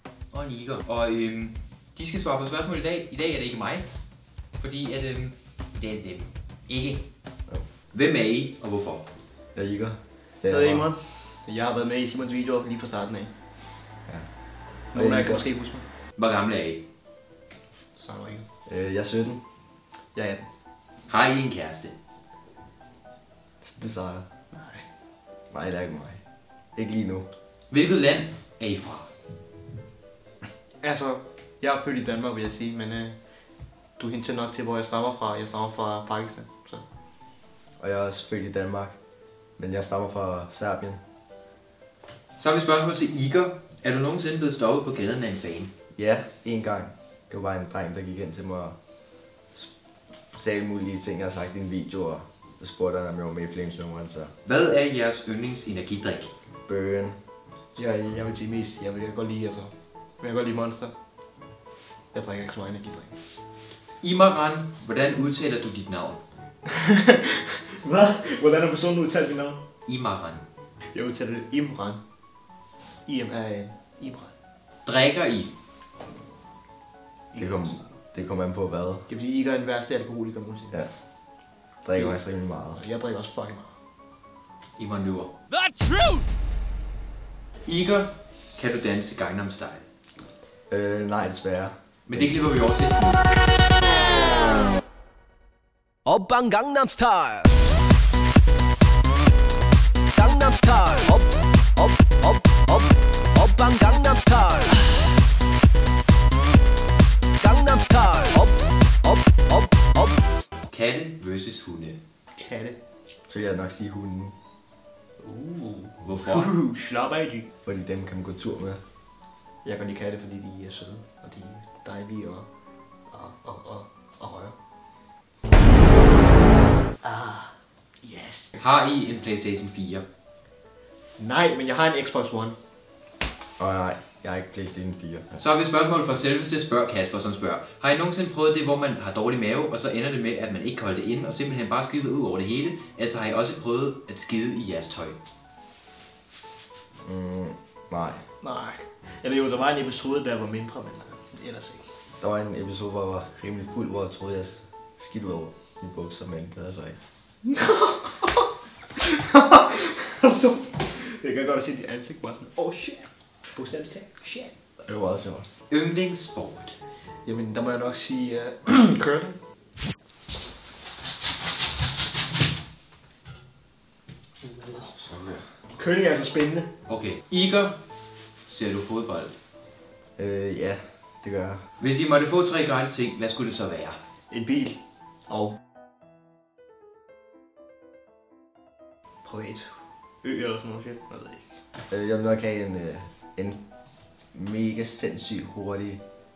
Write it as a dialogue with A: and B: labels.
A: og en Iger. Og øhm, de skal svare på spørgsmål i dag. I dag er det ikke mig, fordi at, øhm, i dag er det dem. Ikke? Hvem er I, og hvorfor?
B: Jeg er Iger.
C: Jeg hedder Imran. Jeg har været med i Simons video lige fra starten af.
B: Ja.
C: Nogle af jer kan måske huske mig.
A: Hvor gamle er I?
C: Så er ikke.
B: Øh, jeg er 17.
C: Jeg er 18.
A: Har I en kæreste?
B: Du sejrer.
C: Nej.
B: Nej, det er ikke mig. Ikke lige nu.
A: Hvilket land er I fra?
C: Altså, jeg er født i Danmark, vil jeg sige, men øh, du hinter nok til, hvor jeg stammer fra. Jeg stammer fra Pakistan. Så.
B: Og jeg er også født i Danmark. Men jeg stammer fra Serbien.
A: Så har vi spørgsmål til Iger. Er du nogensinde blevet stoppet på gaden af en fan?
B: Ja, en gang. Det var bare en dreng, der gik ind til mig og sagde mulige ting, jeg har sagt i en video. Og så spurgte han, om jeg var med i Flames nummeren, så
A: Hvad er jeres yndlingsenergidrik?
B: Burn.
C: Jeg, jeg vil sige mest, jeg vil godt lide, altså. Men jeg kan godt lide Monster. Jeg drikker ikke så meget energidrik.
A: Imran, hvordan udtaler du dit navn?
C: Hvad? Hvordan har personen udtalt dit navn?
A: Imran.
C: Jeg udtaler det Imran. I-M-R-A-N. Imran.
A: Drikker I?
B: Det kom, det kom an på hvad.
C: Det er fordi, I ikke er den værste alkoholiker nogensinde.
B: Ja. Drikker faktisk rimelig meget.
C: Og Jeg drikker også fucking meget.
A: Imran lyver. The truth! Iger, kan du danse Gangnam Style?
B: Øh, nej, desværre.
A: Men det klipper vi over til.
D: Opbang Gangnam Style Gangnam Style Op, op, op, op Opbang Gangnam Style Gangnam Style Op, op, op, op
A: Katte versus hunde.
C: Katte.
B: Så vil jeg nok sige hunden.
C: Uh.
A: Hvorfor?
C: Uh, slap af, de.
B: Fordi dem kan man gå tur med.
C: Jeg kan lide katte, fordi de er søde, og de er dejlige og, og, og, og, og højere. Ah, yes.
A: Har I en Playstation 4?
C: Nej, men jeg har en Xbox One.
B: Og nej, jeg har ikke Playstation 4.
A: Så har vi et spørgsmål fra selveste spørg Kasper, som spørger. Har I nogensinde prøvet det, hvor man har dårlig mave, og så ender det med, at man ikke kan holde det inde, og simpelthen bare skider ud over det hele? Altså har I også prøvet at skide i jeres tøj?
B: Mm, nej.
C: Nej. Eller jo, der var en episode, der var mindre, men øh, ellers ikke.
B: Der var en episode, hvor jeg var rimelig fuld, hvor jeg troede, jeg skidt ud over mine bukser, men det havde jeg så ikke.
C: jeg kan godt se dit ansigt bare sådan, oh shit. Bogstaveligt talt, shit.
B: Det var også sjovt.
A: Yndlingssport.
C: Jamen, der må jeg nok sige uh, curling. Curling er altså spændende.
A: Okay. Iger, ser du fodbold?
B: Øh, ja, det gør jeg.
A: Hvis I måtte få tre gratis ting, hvad skulle det så være?
C: En bil. Og privat ø eller sådan noget shit. Jeg ved ikke.
B: Øh, jeg vil nok have en, øh, en mega sindssygt hurtig